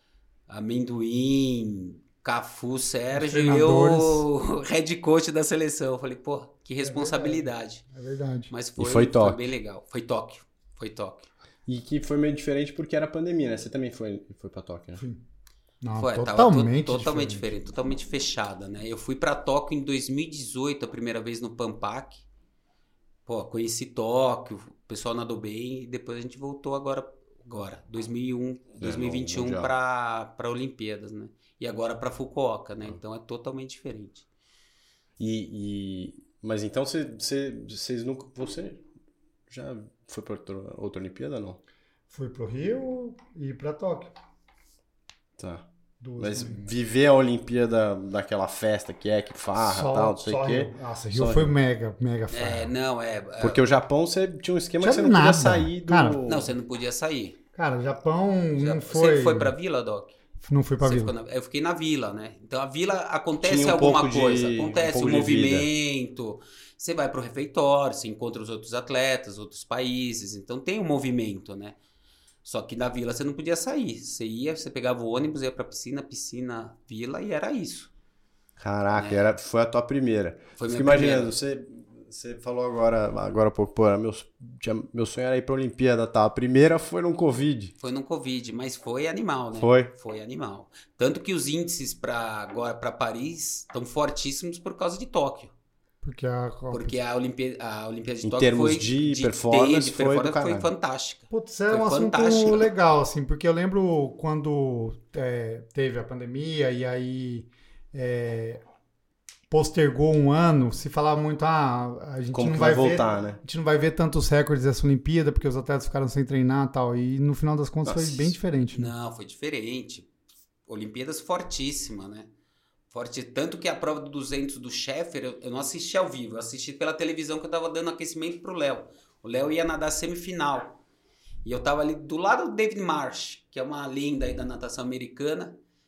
Amendoim, Cafu, Sérgio e eu, treinadores. head coach da seleção. Eu falei, pô, que responsabilidade. É verdade. Mas foi, foi Tóquio. bem legal. Foi Tóquio. Foi Tóquio. E que foi meio diferente porque era pandemia, né? Você também foi, foi pra Tóquio, né? Não, foi, tava to- Ah, totalmente. totalmente diferente. diferente, totalmente fechada, né? Eu fui pra Tóquio em 2018, a primeira vez no Pampac. Pô, conheci Tóquio, o pessoal nadou bem e depois a gente voltou agora, agora 2001, no 2021 Mundial. pra para Olimpíadas, né? E agora pra Fukuoka, né? Então é totalmente diferente. E, e- Mas então você, você, vocês nunca. Você já foi pra outra, outra Olimpíada não? Fui pro Rio e pra Tóquio. Tá. Duas Mas também. viver a Olimpíada daquela festa que é, que farra Só- tal, não sei só o quê. Rio. Nossa, Rio Só foi Rio. mega, mega fraco. É, não, é, é, Porque o Japão você tinha um esquema Tinha que você não nada. podia sair do. Cara, não, você não podia sair. Cara, o Japão Já- não Você foi. foi pra vila, Doc? Não fui pra Você Vila. ficou na- Eu fiquei na vila, né? Então a vila acontece Tinha um alguma pouco de- coisa, um acontece um, pouco de vida. movimento. Você vai pro refeitório, você encontra os outros atletas, outros países. Então tem um movimento, né? Só que na vila você não podia sair. Você ia, você pegava o ônibus, ia pra piscina, piscina, vila e era isso. Caraca, É. era, foi a tua primeira. Foi Fico minha imaginando, você, Você falou agora, agora há pouco, pô, era meus, tinha- meu sonho era ir pra Olimpíada, tá? A primeira foi no Covid. Foi no Covid, mas foi animal, né? Foi. Foi animal. Tanto que os índices para agora para Paris estão fortíssimos por causa de Tóquio. Porque a. Porque a Olimpíada, a Olimpíada de Em Tóquio termos foi de performance, foi do foi caralho. fantástica. Putz, é Foi um assunto fantástico. legal, assim, porque eu lembro quando é, teve a pandemia e aí é, postergou um ano, se falava muito, ah, a gente Como não que vai, vai, ver, voltar, né? a gente não vai ver tantos recordes dessa Olimpíada, porque os atletas ficaram sem treinar e tal. E no final das contas foi Nossa. bem diferente, né? Não, foi diferente. Olimpíadas fortíssima, né? Forte. Tanto que a prova do 200 do Sheffer, eu, eu não assisti ao vivo, eu assisti pela televisão que eu tava dando aquecimento pro Léo. O Léo ia nadar semifinal. E eu tava ali do lado do David Marsh, que é uma lenda aí da natação americana.